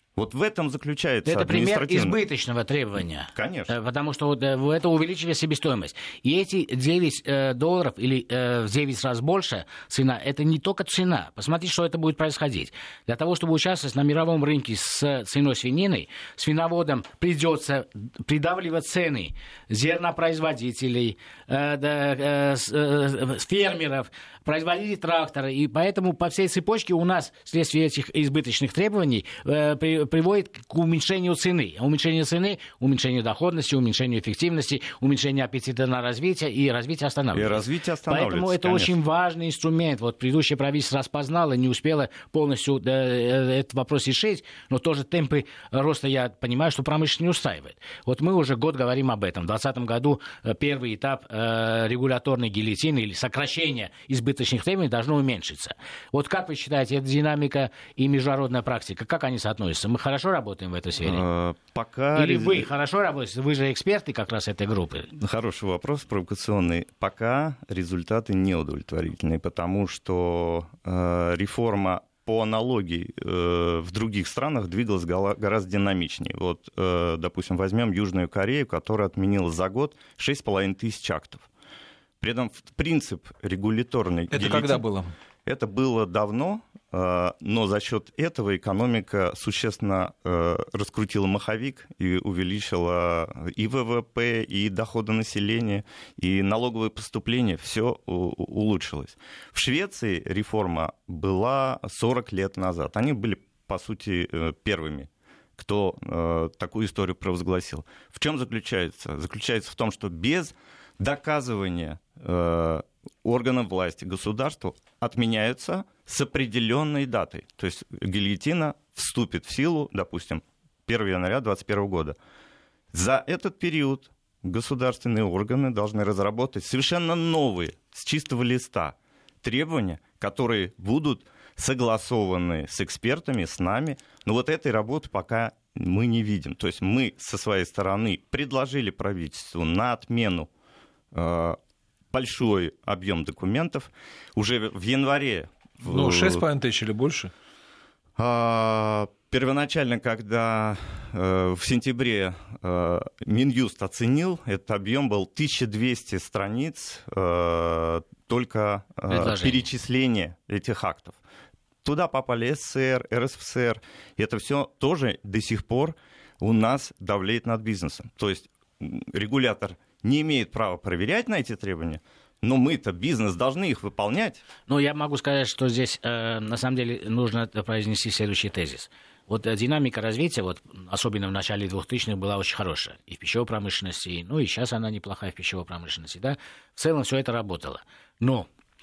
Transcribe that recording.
Вот в этом заключается Это пример избыточного требования. Конечно. Э, потому что вот, э, это увеличили себестоимость. И эти 9 э, долларов или в 9 раз больше цена, это не только цена. Посмотрите, что это будет происходить. Для того, чтобы участвовать на мировом рынке с ценой свинины, свиноводам придется придавливать цены зернопроизводителей, фермеров, производителей трактора. И поэтому по всей цепочке у нас вследствие этих избыточных требований приводит к уменьшению цены. Уменьшение цены, уменьшению доходности, уменьшению эффективности, уменьшению аппетита на развитие, и развитие останавливается. И развитие останавливается, Поэтому это конечно. очень важный инструмент. Вот предыдущее правительство распознало, не успело полностью да, э, этот вопрос решить, но тоже темпы роста, я понимаю, что промышленность не устраивает. Вот мы уже год говорим об этом. В 2020 году э, первый этап э, регуляторной гильотины или сокращения избыточных требований должно уменьшиться. Вот как вы считаете, эта динамика и международная практика, как они соотносятся? Мы хорошо работаем в этой сфере? Э, пока... Или вы хорошо работаете? Вы же эксперты как раз этой группы. Хороший вопрос, провокационный. Пока результаты неудовлетворительные, потому что э, реформа по аналогии э, в других странах двигалась гораздо динамичнее. Вот, э, допустим, возьмем Южную Корею, которая отменила за год 6,5 тысяч актов. При этом принцип регуляторный... Это гильотин... когда было? Это было давно, э, но за счет этого экономика существенно э, раскрутила маховик и увеличила и ВВП, и доходы населения, и налоговые поступления. Все улучшилось. В Швеции реформа была 40 лет назад. Они были, по сути, э, первыми кто э, такую историю провозгласил. В чем заключается? Заключается в том, что без доказывания э, органов власти, государства отменяются с определенной датой. То есть гильотина вступит в силу, допустим, 1 января 2021 года. За этот период государственные органы должны разработать совершенно новые, с чистого листа, требования, которые будут согласованы с экспертами, с нами. Но вот этой работы пока мы не видим. То есть мы со своей стороны предложили правительству на отмену большой объем документов. Уже в январе... Ну, 6,5 тысяч или больше? А, первоначально, когда э, в сентябре э, Минюст оценил, этот объем был 1200 страниц э, только э, перечисления этих актов. Туда попали СССР, РСФСР. И это все тоже до сих пор у нас давлеет над бизнесом. То есть регулятор не имеет права проверять на эти требования, но мы-то, бизнес, должны их выполнять. Ну, я могу сказать, что здесь э, на самом деле нужно произнести следующий тезис. Вот э, динамика развития, вот, особенно в начале 2000-х, была очень хорошая. И в пищевой промышленности, ну и сейчас она неплохая в пищевой промышленности. Да? В целом все это работало. Но